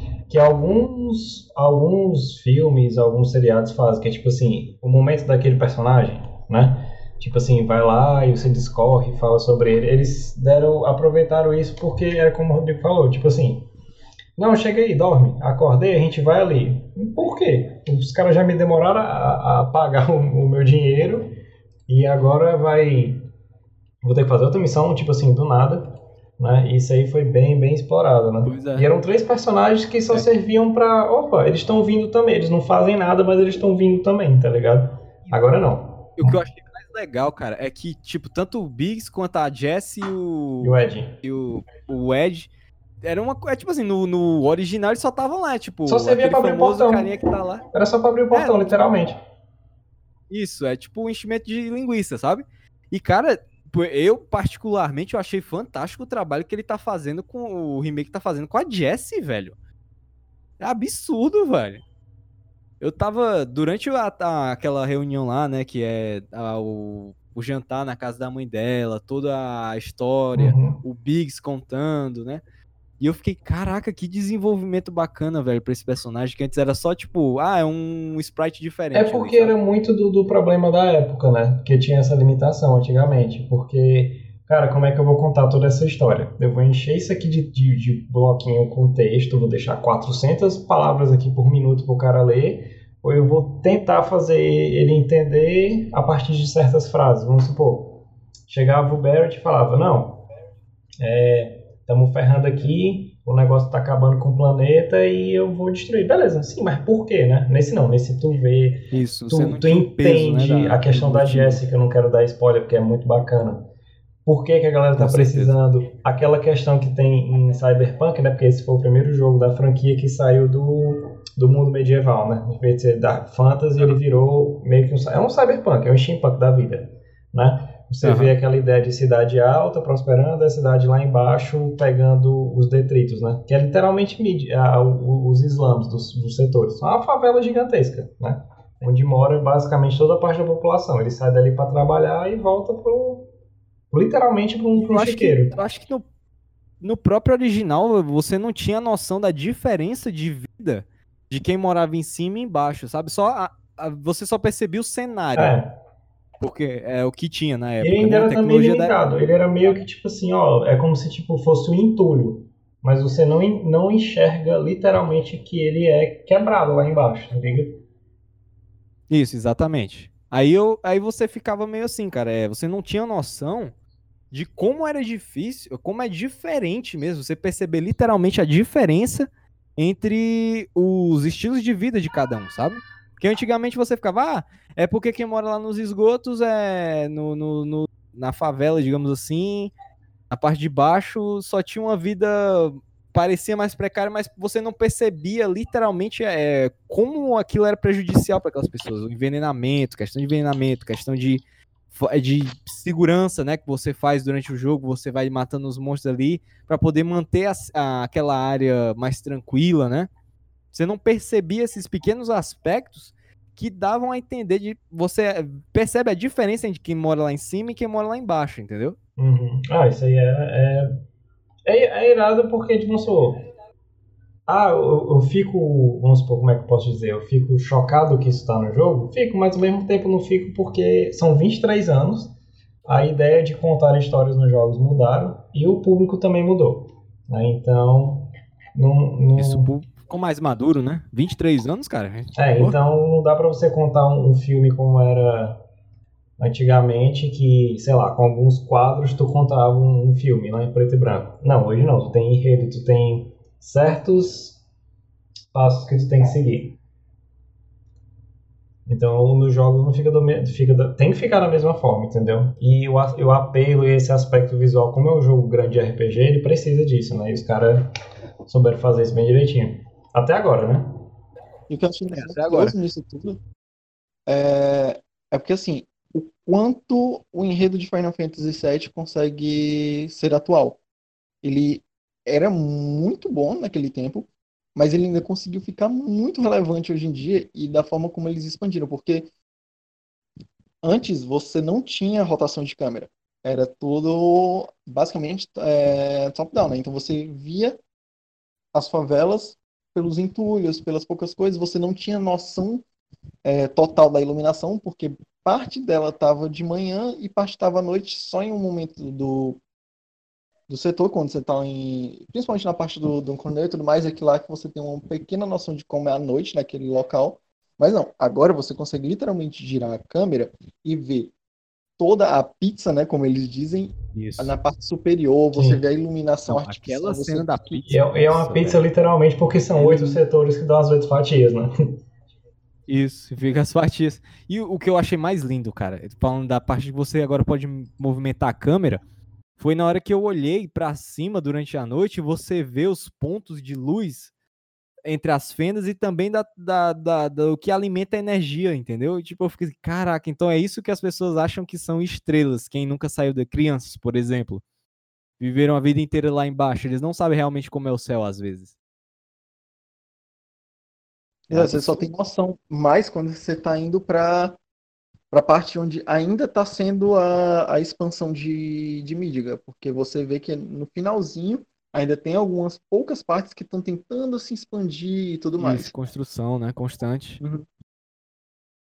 Que alguns, alguns filmes, alguns seriados fazem, que é tipo assim, o momento daquele personagem, né? Tipo assim, vai lá e você discorre, fala sobre ele. Eles deram, aproveitaram isso porque era como o Rodrigo falou, tipo assim, não, cheguei, dorme, acordei, a gente vai ali. Por quê? Os caras já me demoraram a, a pagar o, o, meu dinheiro e agora vai. Vou ter que fazer outra missão, tipo assim, do nada. Né? Isso aí foi bem, bem explorado, né? É. E eram três personagens que só é. serviam pra. Opa, eles estão vindo também. Eles não fazem nada, mas eles estão vindo também, tá ligado? Agora não. O que eu achei legal, cara, é que, tipo, tanto o Biggs quanto a Jess e o. E o Ed. E o, o Ed. Era uma É tipo assim, no, no original eles só estavam lá, tipo. Só servia pra abrir o portão. carinha que tá lá. Era só pra abrir o portão, é, literalmente. Isso, é tipo um enchimento de linguiça, sabe? E, cara, eu particularmente eu achei fantástico o trabalho que ele tá fazendo com o remake tá fazendo com a Jessie, velho. É absurdo, velho. Eu tava, durante a, a, aquela reunião lá, né, que é a, o, o jantar na casa da mãe dela, toda a história, uhum. o Biggs contando, né? E eu fiquei, caraca, que desenvolvimento bacana, velho, pra esse personagem, que antes era só, tipo, ah, é um sprite diferente. É porque era muito do, do problema da época, né? Que tinha essa limitação antigamente. Porque, cara, como é que eu vou contar toda essa história? Eu vou encher isso aqui de, de, de bloquinho com texto, vou deixar 400 palavras aqui por minuto pro cara ler ou eu vou tentar fazer ele entender a partir de certas frases. Vamos supor, chegava o Barrett e falava, não, estamos é, ferrando aqui, o negócio está acabando com o planeta e eu vou destruir. Beleza, sim, mas por quê, né? Nesse não, nesse tu vê, Isso, tu, tu entende peso, né, a questão da Jessica, eu não quero dar spoiler porque é muito bacana. Por que, que a galera tá precisando? Certeza. Aquela questão que tem em Cyberpunk, né? Porque esse foi o primeiro jogo da franquia que saiu do do mundo medieval, né? Em vez de ser da fantasy, ele virou meio que um, é um cyberpunk, é um steampunk da vida, né? Você uhum. vê aquela ideia de cidade alta prosperando, a cidade lá embaixo pegando os detritos, né? Que é literalmente a, os slums dos, dos setores. É uma favela gigantesca, né? Onde mora basicamente toda a parte da população. Ele sai dali para trabalhar e volta pro, literalmente para um, chiqueiro. eu acho que no, no próprio original você não tinha noção da diferença de vida de quem morava em cima e embaixo, sabe? Só a, a, você só percebia o cenário. É. Porque é o que tinha na época. Ele ainda né? era também limitado. Da... Ele era meio que tipo assim, ó, é como se tipo fosse um entulho. Mas você não, não enxerga literalmente que ele é quebrado lá embaixo, tá ligado? Isso, exatamente. Aí, eu, aí você ficava meio assim, cara. É, você não tinha noção de como era difícil, como é diferente mesmo. Você perceber literalmente a diferença entre os estilos de vida de cada um, sabe? Porque antigamente você ficava, ah, é porque quem mora lá nos esgotos é no, no, no na favela, digamos assim, Na parte de baixo só tinha uma vida parecia mais precária, mas você não percebia literalmente é, como aquilo era prejudicial para aquelas pessoas. O envenenamento, questão de envenenamento, questão de, de segurança, né, que você faz durante o jogo, você vai matando os monstros ali para poder manter a, a, aquela área mais tranquila, né? Você não percebia esses pequenos aspectos que davam a entender de você percebe a diferença entre quem mora lá em cima e quem mora lá embaixo, entendeu? Uhum. Ah, isso aí é, é é, é irado porque, tipo, supor, ah, eu, eu, fico, vamos supor, como é que eu posso dizer? Eu fico chocado que isso está no jogo? Fico, mas ao mesmo tempo não fico porque são 23 anos, a ideia de contar histórias nos jogos mudaram e o público também mudou. Né? Então, não, não... Isso ficou mais maduro, né? 23 anos, cara. É, então não dá para você contar um, um filme como era antigamente que, sei lá, com alguns quadros tu contava um, um filme lá em preto e branco. Não, hoje não, tu tem enredo, tu tem certos passos que tu tem que seguir. Então, nos jogos não fica do fica tem que ficar da mesma forma, entendeu? E o, o apelo e esse aspecto visual, como é um jogo grande de RPG, ele precisa disso, né? E os caras souberam fazer isso bem direitinho. Até agora, né? E o que eu acho é, nisso tudo é, é porque, assim, o quanto o enredo de Final Fantasy VII consegue ser atual. Ele era muito bom naquele tempo, mas ele ainda conseguiu ficar muito relevante hoje em dia e da forma como eles expandiram, porque antes você não tinha rotação de câmera. Era tudo basicamente é, top-down, né? Então você via as favelas pelos entulhos, pelas poucas coisas, você não tinha noção é, total da iluminação, porque parte dela estava de manhã e parte estava à noite, só em um momento do, do setor, quando você está em. Principalmente na parte do, do corneiro e tudo mais, é que lá que você tem uma pequena noção de como é a noite naquele local. Mas não, agora você consegue literalmente girar a câmera e ver toda a pizza, né, como eles dizem, Isso. na parte superior, você Sim. vê a iluminação não, artificial. Aquela cena da pizza. É, é uma pizza literalmente porque são oito setores que dão as oito fatias, né? Isso, fica as fatias. E o que eu achei mais lindo, cara, falando da parte que você agora pode movimentar a câmera, foi na hora que eu olhei para cima durante a noite você vê os pontos de luz entre as fendas e também da, da, da, do que alimenta a energia, entendeu? E, tipo, eu fiquei, caraca, então é isso que as pessoas acham que são estrelas, quem nunca saiu de crianças, por exemplo. Viveram a vida inteira lá embaixo, eles não sabem realmente como é o céu às vezes. É, você só tem noção mais quando você está indo para a parte onde ainda está sendo a, a expansão de, de Midgar, porque você vê que no finalzinho ainda tem algumas poucas partes que estão tentando se expandir e tudo mais. Isso, construção, né? Constante. Uhum.